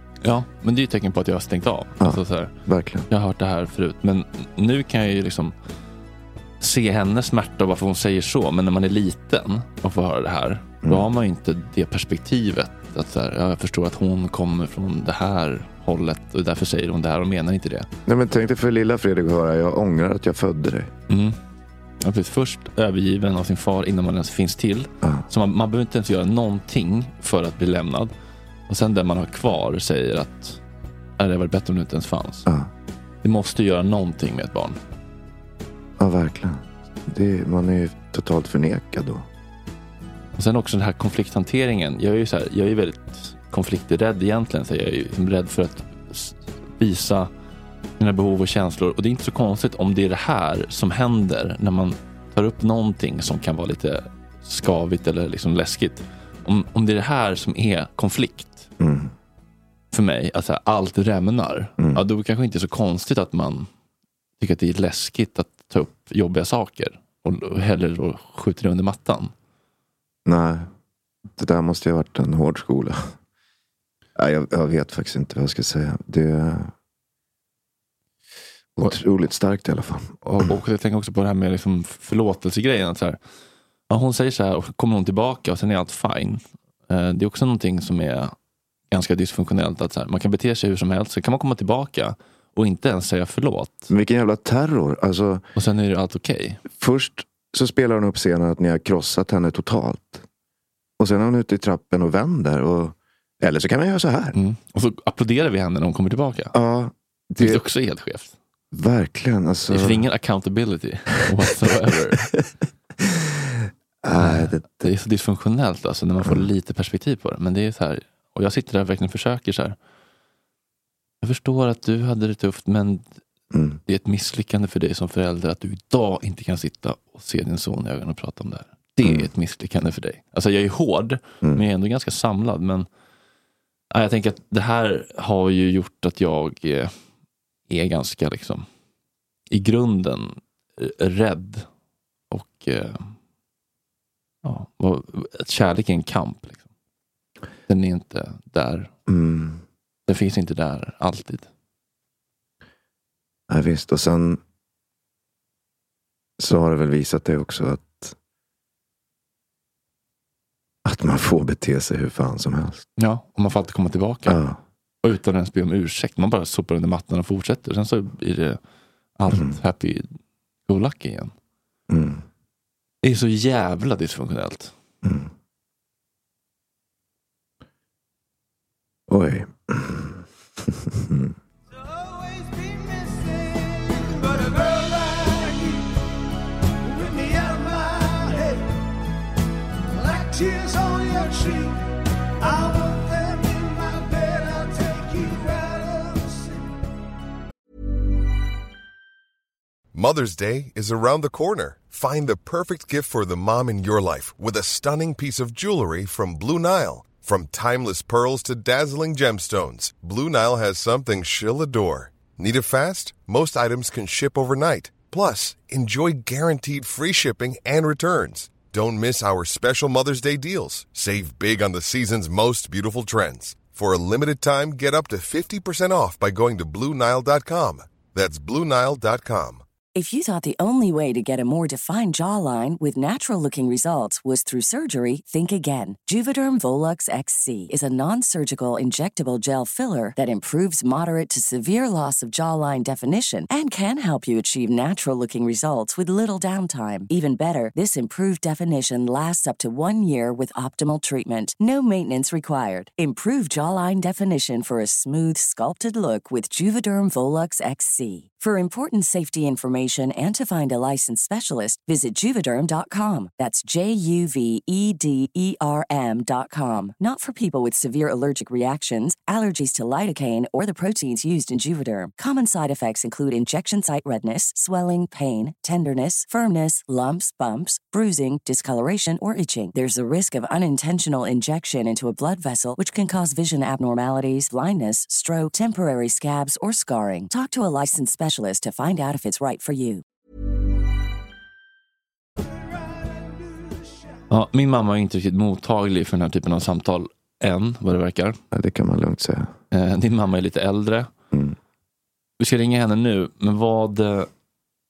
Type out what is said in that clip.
Ja, men det är ju tecken på att jag har stängt av. Ja. Alltså, så här, Verkligen. jag har hört det här förut. Men nu kan jag ju liksom se hennes smärta och varför hon säger så. Men när man är liten och får höra det här. Då Mm. har man ju inte det perspektivet. Att så här, ja, jag förstår att hon kommer från det här hållet och därför säger hon det här och menar inte det. Nej, men tänk dig för lilla Fredrik att höra. Jag ångrar att jag födde dig. Mm. Ja, precis. Först övergiven av sin far innan man ens finns till. Ja. Så man, man behöver inte ens göra någonting för att bli lämnad. Och sen den man har kvar säger att "Nej, det var bättre om du inte ens fanns. Ja, Det måste göra någonting med ett barn. ja verkligen. Det, man är ju totalt förnekad då. Och sen också den här konflikthanteringen. Jag är ju så här, jag är väldigt konflikträdd egentligen. Så jag är ju liksom rädd för att visa mina behov och känslor. Och det är inte så konstigt om det är det här som händer när man tar upp någonting som kan vara lite skavigt eller liksom läskigt. Om, om det är det här som är konflikt Mm. för mig, att här, allt rämnar, Mm. ja, då är det kanske inte så konstigt att man tycker att det är läskigt att ta upp jobbiga saker och hellre då skjuter det under mattan. Nej, det där måste ju ha varit en hård skola. Nej, jag, jag vet faktiskt inte vad jag ska säga. Det är otroligt starkt i alla fall. Och, och jag tänker också på det här med liksom förlåtelsegrejen. Att så här, ja, hon säger så här och kommer hon tillbaka och sen är allt fine. Eh, det är också någonting som är ganska dysfunktionellt. Att här, man kan bete sig hur som helst, så kan man komma tillbaka och inte ens säga förlåt. Men vilken jävla terror. Alltså, Och sen är det allt okej. först så spelar hon upp scenen att ni har krossat henne totalt. Och sen är hon ute i trappen och vänder. Och, eller så kan man göra så här. Mm. Och så applåderar vi henne när hon kommer tillbaka. Ja, Det är också helt skevt. verkligen. Alltså, Det finns ingen accountability whatsoever. nej, det, Det är så dysfunktionellt alltså, när man får lite perspektiv på det. Men det är så här, och jag sitter där och verkligen försöker så här. Jag förstår att du hade det tufft, men mm, det är ett misslyckande för dig som förälder att du idag inte kan sitta och se din son i ögonen och prata om det här. Det är Mm. ett misslyckande för dig. Alltså jag är hård, Mm. men jag är ändå ganska samlad. Men ja, jag tänker att det här har ju gjort att jag eh, är ganska liksom i grunden eh, rädd. Och eh, ja, kärlek är en kamp. Liksom. Den är inte där. mm, Den finns inte där alltid. nej, visst. Och sen så har det väl visat det också att att man får bete sig hur fan som helst. Ja, och man får alltid komma tillbaka. Ja. Och utan ens be om ursäkt. Man bara sopar under mattan och fortsätter. Sen så blir det allt Mm. happy go lucky igen. Mm, Det är så jävla dysfunktionellt. mm. Like tears on your cheek, I want them in my bed. I'll take you out of sin. Mother's Day is around the corner. Find the perfect gift for the mom in your life with a stunning piece of jewelry from Blue Nile. From timeless pearls to dazzling gemstones, Blue Nile has something she'll adore. Need it fast? Most items can ship overnight. Plus, enjoy guaranteed free shipping and returns. Don't miss our special Mother's Day deals. Save big on the season's most beautiful trends. For a limited time, get up to 50% off by going to BlueNile.com. That's BlueNile.com. If you thought the only way to get a more defined jawline with natural looking results was through surgery, think again. Juvederm Volux XC is a non surgical injectable gel filler that improves moderate to severe loss of jawline definition and can help you achieve natural looking results with little downtime. Even better, this improved definition lasts up to one year with optimal treatment. No maintenance required. Improve jawline definition for a smooth, sculpted look with Juvederm Volux XC. For important safety information and to find a licensed specialist, visit juvederm.com. That's J U V E D E R M.com. Not for people with severe allergic reactions, allergies to lidocaine, or the proteins used in Juvederm. Common side effects include injection site redness, swelling, pain, tenderness, firmness, lumps, bumps, bruising, discoloration, or itching. There's a risk of unintentional injection into a blood vessel, which can cause vision abnormalities, blindness, stroke, temporary scabs, or scarring. Talk to a licensed specialist to find out if it's right for you. Ja, min mamma är inte riktigt mottaglig för den här typen av samtal än, vad det verkar. Ja, det kan man lugnt säga. Eh, Din mamma är lite äldre. Mm. Vi ska ringa henne nu, men vad, eh,